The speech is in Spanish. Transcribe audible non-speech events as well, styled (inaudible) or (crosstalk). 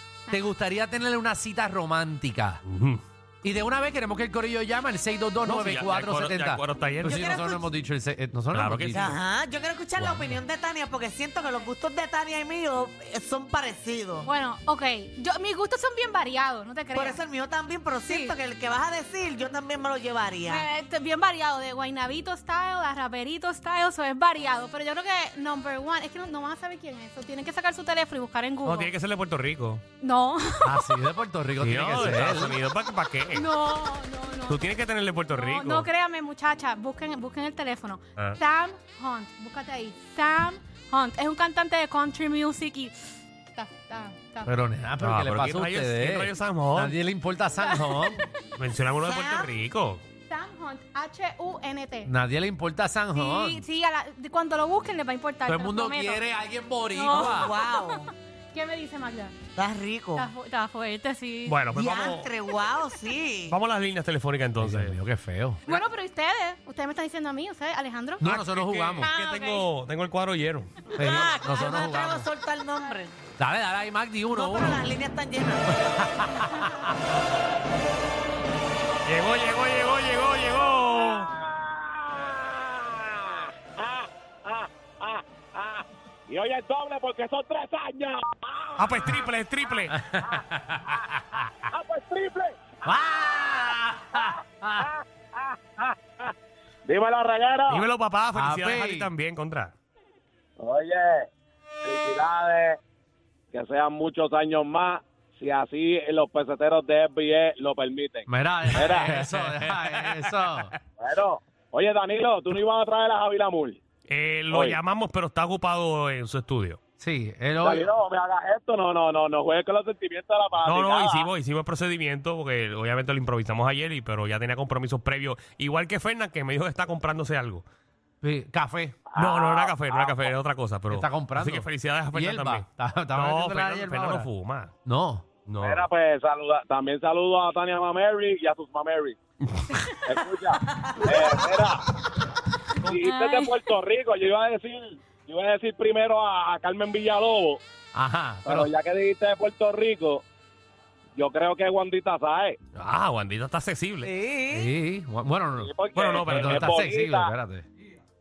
te gustaría tener una cita romántica? Ujú. Y de una vez queremos que el corillo llame al 622-9470. No, si ya- ya el coro- ya el coro está lleno. Pero si Yo quiero nosotros no escuch- hemos dicho el... se- eh, Nosotros no Claro hemos que dicho. Ajá, yo quiero escuchar la opinión de Tania porque siento que los gustos de Tania y míos eh, son parecidos. Bueno, ok. Yo, mis gustos son bien variados, no te creas. Por eso el mío también, pero siento que el que vas a decir yo también me lo llevaría. Eh, este, bien variado, de guainabito style, a raperito style, eso es variado. Pero yo creo que number one, es que no, no van a saber quién es eso. Tienen que sacar su teléfono y buscar en Google. No, tiene que ser de Puerto Rico. (laughs) No, Así de Puerto Rico tiene No, de que Estados ser. Unidos. ¿Para, para qué? no, no, no. Tú tienes que tener de Puerto Rico. No, no, créame, muchacha, busquen, busquen el teléfono. Ah. Sam Hunt, búscate ahí. Sam Hunt. Es un cantante de country music y. Ta, ta, ta. Pero nada, pero No, ¿qué le pero pasa ¿quién a rayos- ustedes? quién rayos San Juan? Nadie le importa (laughs) a San Juan. Mencionamos uno de Puerto Sam. Rico. Sam Hunt, H-U-N-T. Nadie le importa a San Juan. Sí, sí, a la- de- cuando lo busquen les va a importar. Todo el te lo mundo prometo. quiere a alguien No. boricua. (laughs) Wow, ¿Qué me dice Magda? estás rico. Está, fu- está fuerte, sí. Bueno, pues vamos, Diantre, wow, sí. vamos a las líneas telefónicas entonces. Dios mío, qué feo. Bueno, pero ustedes, ustedes me están diciendo a mí, ustedes, Alejandro. No, nosotros Es que- jugamos. es que Ah, ok. tengo, tengo el cuadro lleno. Sí, Ah, no nosotros me atrevo a jugamos. (laughs) soltar nombre. Dale, dale ahí, Mac, di uno, No, pero uno. las líneas están llenas. Llegó, llegó, llegó, llegó, llegó. Ah, ah, Y hoy es doble porque son tres años. Ah, pues triple, es triple. ¡Ah, pues triple! ¡Ah! Dímelo, reguero. Dímelo, Ah, papá. Felicidades a pues. Papi. ti también, contra. Oye, felicidades. Que sean muchos años más, si así los peseteros de FBE lo permiten. Mira, deja Mira. eso, deja eso. Bueno, oye, Danilo, tú no ibas a traer a Javi Lamur. Eh, lo Oye. llamamos, pero está ocupado en su estudio. Sí, el hoy. Danilo, no me hagas esto. No, no, no, no juegues con los sentimientos Ah, de la No, pues. no, fanaticada. hicimos, hicimos el procedimiento porque obviamente lo improvisamos ayer, y, pero ya tenía compromisos previos. Igual que Fernan, que me dijo que está comprándose algo. Sí, Café. No, Ah. no era café, no era café, era otra cosa. Pero, Está comprando. Así que felicidades a Fernan Hierba. también. Está- está no, metiendo la Fernan, hierba Fernan no ahora. fuma. No. No. Mira, pues saluda, también saludo a Tania Mameri y a sus (laughs) Mameri. Escucha, eh, mira, dijiste de Ay. Puerto Rico, yo iba a decir, yo iba a decir primero a, a Carmen Villalobos, Ajá. pero, ya que dijiste de Puerto Rico, yo creo que Wandita Sae. Ah, Wandita está accesible. Sí. Sí, bu- bueno, no. Sí, porque Bueno, no, pero es, no es está bonita, accesible, espérate.